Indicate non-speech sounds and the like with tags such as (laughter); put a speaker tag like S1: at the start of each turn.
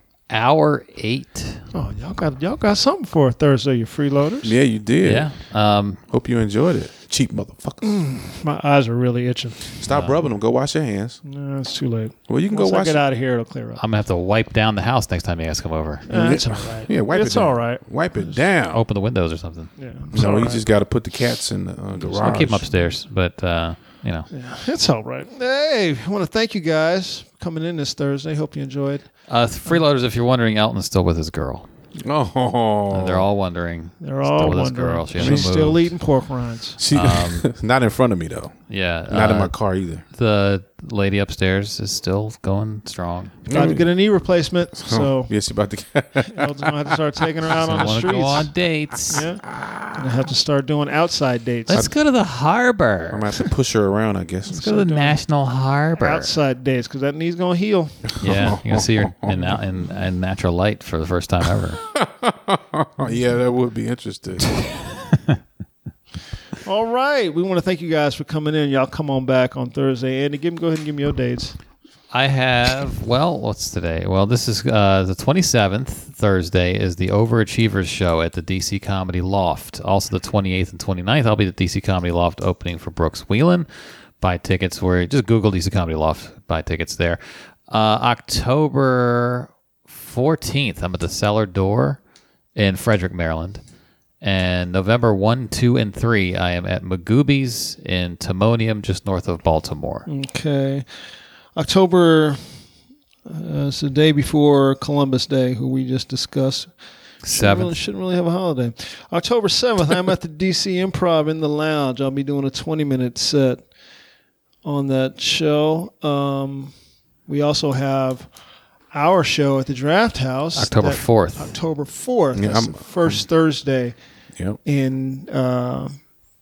S1: Hour eight.
S2: Oh, y'all got y'all got something for a Thursday, you freeloaders.
S3: Yeah, you did.
S1: Yeah. Um,
S3: Hope you enjoyed it. Cheap motherfucker.
S2: My eyes are really itching.
S3: Stop rubbing them. Go wash your hands.
S2: No, it's too late.
S3: Well, you can
S2: Once
S3: go
S2: I
S3: wash.
S2: get
S3: your-
S2: out of here, it'll clear up.
S1: I'm gonna have to wipe down the house next time you guys come over.
S2: Uh, it's all (laughs) right.
S3: Yeah, wipe
S2: it's
S3: it. down.
S2: all right.
S3: Wipe it down.
S1: Open the windows or something.
S2: Yeah, it's
S3: no,
S2: all
S3: you
S2: right.
S3: just got to put the cats in the uh, garage.
S1: I'll keep them upstairs, but uh, you know,
S2: It's all right. Hey, I want to thank you guys for coming in this Thursday. Hope you enjoyed.
S1: uh, freeloaders. If you're wondering, Elton's still with his girl.
S3: (laughs) Oh,
S1: They're all wondering.
S2: They're all
S1: still with his
S2: wondering.
S1: girl. She hasn't
S2: She's still
S1: moved.
S2: eating pork rinds.
S3: She- (laughs) not in front of me though.
S1: Yeah,
S3: Not in
S1: um, uh,
S3: my car either.
S1: The lady upstairs is still going strong.
S2: Got to get a knee replacement,
S1: Oh,
S2: so
S3: yes, you about to. (laughs)
S2: Elton's gonna have to start taking her out
S1: (laughs)
S2: on the
S1: Want to
S2: streets.
S1: go on dates?
S2: Yeah, gonna have to start doing outside dates.
S1: Let's go to the harbor.
S3: I'm gonna have to push her around. I guess.
S1: Let's go to the National Harbor.
S2: outside dates because that knee's gonna heal.
S1: (laughs) Yeah, you're gonna see
S2: (laughs)
S1: her in, out- in, in natural light for the first time ever.
S3: Oh, yeah, that would
S1: (laughs)
S3: be interesting.
S2: All right, we want to thank you guys for coming in. Y'all come on back on Thursday. Andy, give me go ahead and give me your dates.
S1: I have well, what's today? Well, this is uh, the 27th. Thursday is the Overachievers show at the DC Comedy Loft. Also, the 28th and 29th, I'll be at the DC Comedy Loft opening for Brooks Wheelan. Buy tickets where just Google DC Comedy Loft. Buy tickets there. Uh, October 14th, I'm at the Cellar Door in Frederick, Maryland. And November 1, 2, and 3, I am at Magoobies in Timonium, just north of Baltimore.
S2: Okay, October. Uh, it's the day before Columbus Day, who we just discussed.
S1: Seventh.
S2: Really, shouldn't really have a holiday. October 7th, I'm at the (laughs) DC Improv in the Lounge. I'll be doing a 20 minute set on that show. Um, we also have our show at the Draft House.
S1: October
S2: that-
S1: 4th.
S2: October 4th.
S3: Yeah,
S2: That's
S3: I'm-
S2: the first Thursday
S3: yep,
S2: in, uh,